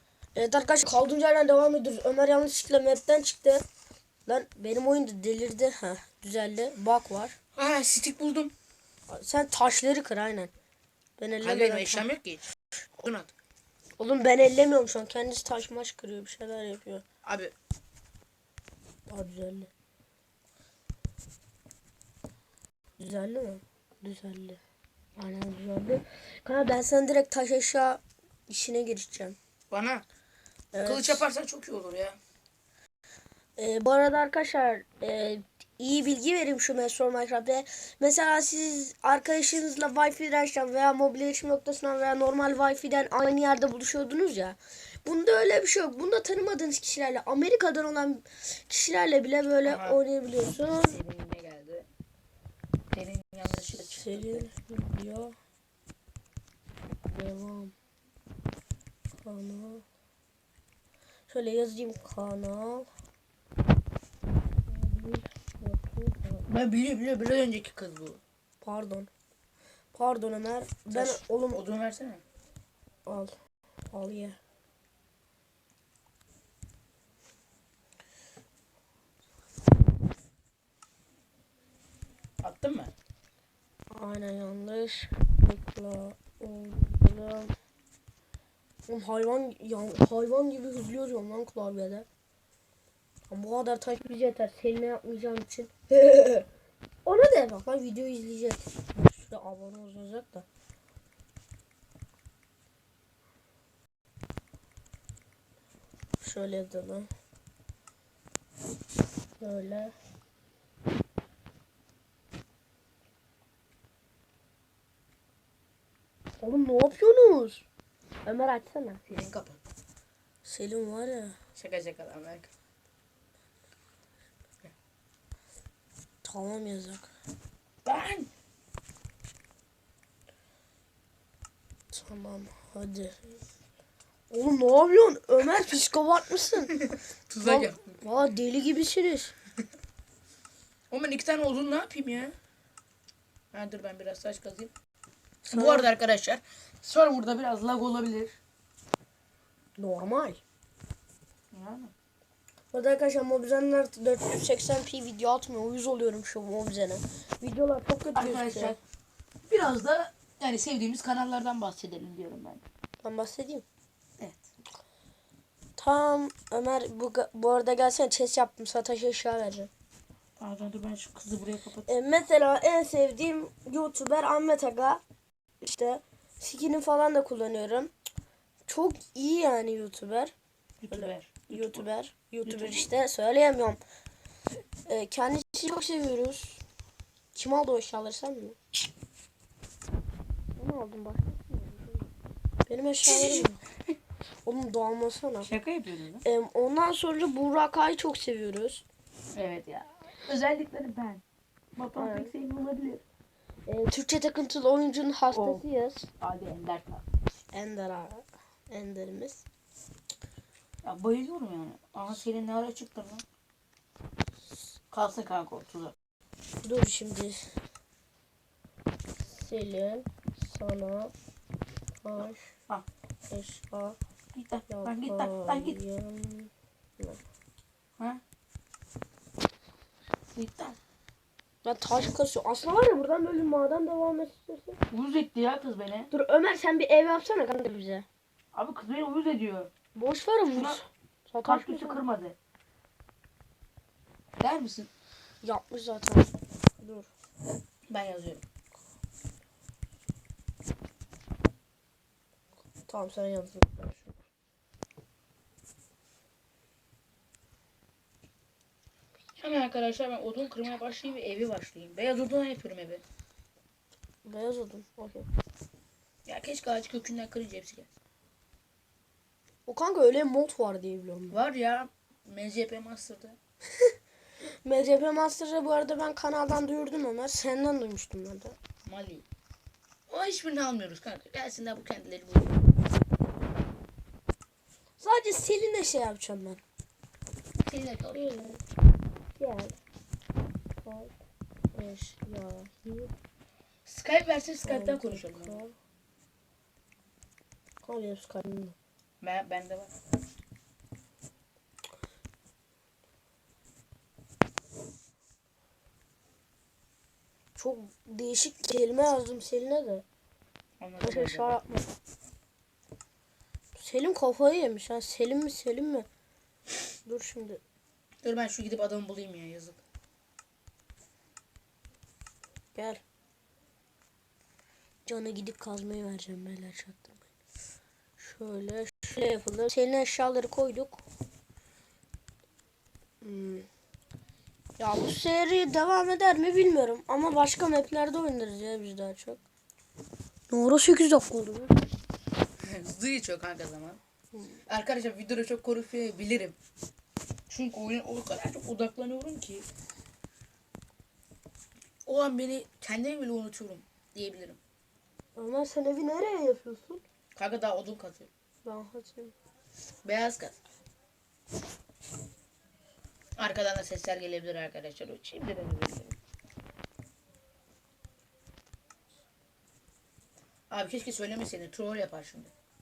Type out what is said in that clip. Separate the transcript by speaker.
Speaker 1: Evet arkadaşlar kaldığımız yerden devam ediyoruz. Ömer yanlışlıkla map'ten çıktı. Lan benim oyun da delirdi. Ha düzeldi. Bak var.
Speaker 2: Ha stick buldum.
Speaker 1: Sen taşları kır aynen. Ben ellemiyorum.
Speaker 2: eşyam yok ki hiç. Odun at.
Speaker 1: Oğlum ben ellemiyorum şu an. Kendisi taş maş kırıyor. Bir şeyler yapıyor.
Speaker 2: Abi
Speaker 1: Daha düzeldi. Düzeldi mi? Düzeldi. Aynen düzeldi. Kanka ben sen direkt taş eşya işine girişeceğim.
Speaker 2: bana
Speaker 1: Evet.
Speaker 2: kılıç yaparsan çok iyi olur ya.
Speaker 1: Ee, bu arada arkadaşlar e, iyi bilgi vereyim şu Mesro Minecraft'ta. Mesela siz arkadaşınızla Wi-Fi'den veya mobil erişim noktasından veya normal Wi-Fi'den aynı yerde buluşuyordunuz ya. Bunda öyle bir şey yok. Bunda tanımadığınız kişilerle, Amerika'dan olan kişilerle bile böyle
Speaker 2: Aha.
Speaker 1: oynayabiliyorsun.
Speaker 2: Senin yine geldi. Senin yanlışlıkla çıktı.
Speaker 1: Serin video devam kanal şöyle yazayım kanal
Speaker 2: Ben biliyorum biliyorum biraz önceki kız bu.
Speaker 1: pardon pardon Ömer ben
Speaker 2: Taş,
Speaker 1: oğlum
Speaker 2: Odun versene.
Speaker 1: al al ye
Speaker 2: Attın mı?
Speaker 1: aynen yanlış oldum Oğlum hayvan yan, hayvan gibi hızlı yazıyorum lan klavyede. Ama bu kadar taş bize yeter. Seninle yapmayacağım için. Ona da bak lan video izleyecek. Şurada abone olacak da. Şöyle yazalım. Böyle. Oğlum ne yapıyorsunuz? Ömer açsana.
Speaker 2: Yayın kapat.
Speaker 1: Selim var ya.
Speaker 2: Şaka şaka ben.
Speaker 1: Tamam yazak.
Speaker 2: Ben.
Speaker 1: Tamam hadi. Oğlum ne yapıyorsun? Ömer psikopat mısın?
Speaker 2: Tuzak yap.
Speaker 1: Valla deli gibisiniz.
Speaker 2: Oğlum ben iki tane odun ne yapayım ya? Ha dur ben biraz taş kazayım.
Speaker 1: Sana-
Speaker 2: Bu arada arkadaşlar sonra burada biraz lag olabilir.
Speaker 1: Normal.
Speaker 2: Yani.
Speaker 1: Burada arkadaşlar Mobizenler 480p video atmıyor. Uyuz oluyorum şu Mobizen'e. Videolar çok kötü
Speaker 2: Arkadaşlar
Speaker 1: gözüküyor.
Speaker 2: biraz da yani sevdiğimiz kanallardan bahsedelim diyorum ben.
Speaker 1: Ben bahsedeyim.
Speaker 2: Evet.
Speaker 1: Tam Ömer bu, bu arada gelsene chest yaptım. Sataş eşya vereceğim.
Speaker 2: Pardon dur ben şu kızı buraya kapat.
Speaker 1: E, mesela en sevdiğim YouTuber Ahmet Aga. İşte skin'i falan da kullanıyorum. Çok iyi yani YouTuber.
Speaker 2: YouTuber.
Speaker 1: YouTuber. YouTuber işte söyleyemiyorum. E, kendisi çok seviyoruz. Kim aldı o eşyaları sen mi? Ben aldım bak. Benim eşyalarım. Oğlum dağılmasana.
Speaker 2: Şaka yapıyordun lan.
Speaker 1: Ondan sonra Burak Ay'ı çok seviyoruz.
Speaker 2: Evet ya. Özellikleri ben. Babam
Speaker 1: Evet.
Speaker 2: pek sevmiyor olabilir.
Speaker 1: E, Türkçe takıntılı oyuncunun hastasıyız.
Speaker 2: Hadi Ender kal.
Speaker 1: Ender abi. Ender'imiz.
Speaker 2: Ya bayılıyorum yani. Ama senin ne ara çıktın lan? Kalsın kanka o tuzak.
Speaker 1: Dur şimdi. Selim sana taş
Speaker 2: Ah.
Speaker 1: eşya
Speaker 2: Git lan. Lan git lan. Lan git. Ha? Git lan.
Speaker 1: Ya taş kasıyor. Aslında var ya buradan böyle maden devam etsin.
Speaker 2: Uyuz etti ya kız beni.
Speaker 1: Dur Ömer sen bir ev yapsana kanka bize.
Speaker 2: Abi kız beni uyuz ediyor.
Speaker 1: Boş ver taş
Speaker 2: güçlü
Speaker 1: mı
Speaker 2: kırmadı. Der misin?
Speaker 1: Yapmış zaten. Dur.
Speaker 2: Ben yazıyorum.
Speaker 1: Tamam sen yazdın.
Speaker 2: Hemen arkadaşlar ben odun kırmaya başlayayım ve evi başlayayım. Beyaz odundan yapıyorum evi.
Speaker 1: Beyaz odun. Okey.
Speaker 2: Ya keşke ağaç kökünden kırınca hepsi gelsin.
Speaker 1: O kanka öyle mod var diye biliyorum.
Speaker 2: Var ya MCP Master'da.
Speaker 1: MCP Master'ı bu arada ben kanaldan duyurdum Ömer. Senden duymuştum ben de.
Speaker 2: Mali. O hiçbirini almıyoruz kanka. Gelsinler bu kendileri buluyor.
Speaker 1: Sadece Selin'e şey yapacağım ben.
Speaker 2: Kalıyor.
Speaker 1: Gel. Al. Eşyayı.
Speaker 2: Skype versin Skype'den konuşalım.
Speaker 1: Kal. Kal benim Skype'ımda.
Speaker 2: Ben, bende var.
Speaker 1: Çok değişik kelime yazdım Selin'e de. Başka
Speaker 2: var.
Speaker 1: yapma. Selim kafayı yemiş ha. Selim mi Selim mi? Dur şimdi.
Speaker 2: Dur ben şu gidip adamı bulayım ya yazık.
Speaker 1: Gel. Can'a gidip kazmayı vereceğim beyler çaktırmayın. Şöyle şöyle yapılır. Senin eşyaları koyduk. Hmm. Ya bu seri devam eder mi bilmiyorum. Ama başka maplerde oynarız ya biz daha çok. Ara 8 dakika oldu be.
Speaker 2: Hızlı geçiyor kanka zaman. Arkadaşlar videoda çok konuşabilirim. Çünkü oyuna o kadar çok odaklanıyorum ki. O an beni kendimi bile unutuyorum diyebilirim.
Speaker 1: Ömer sen evi nereye yapıyorsun?
Speaker 2: Kanka daha odun kazıyor.
Speaker 1: Ben hacım.
Speaker 2: Beyaz kaz. Arkadan da sesler gelebilir arkadaşlar. Şimdi özür dilerim. Abi keşke söylemeseydin. Troll yapar şimdi.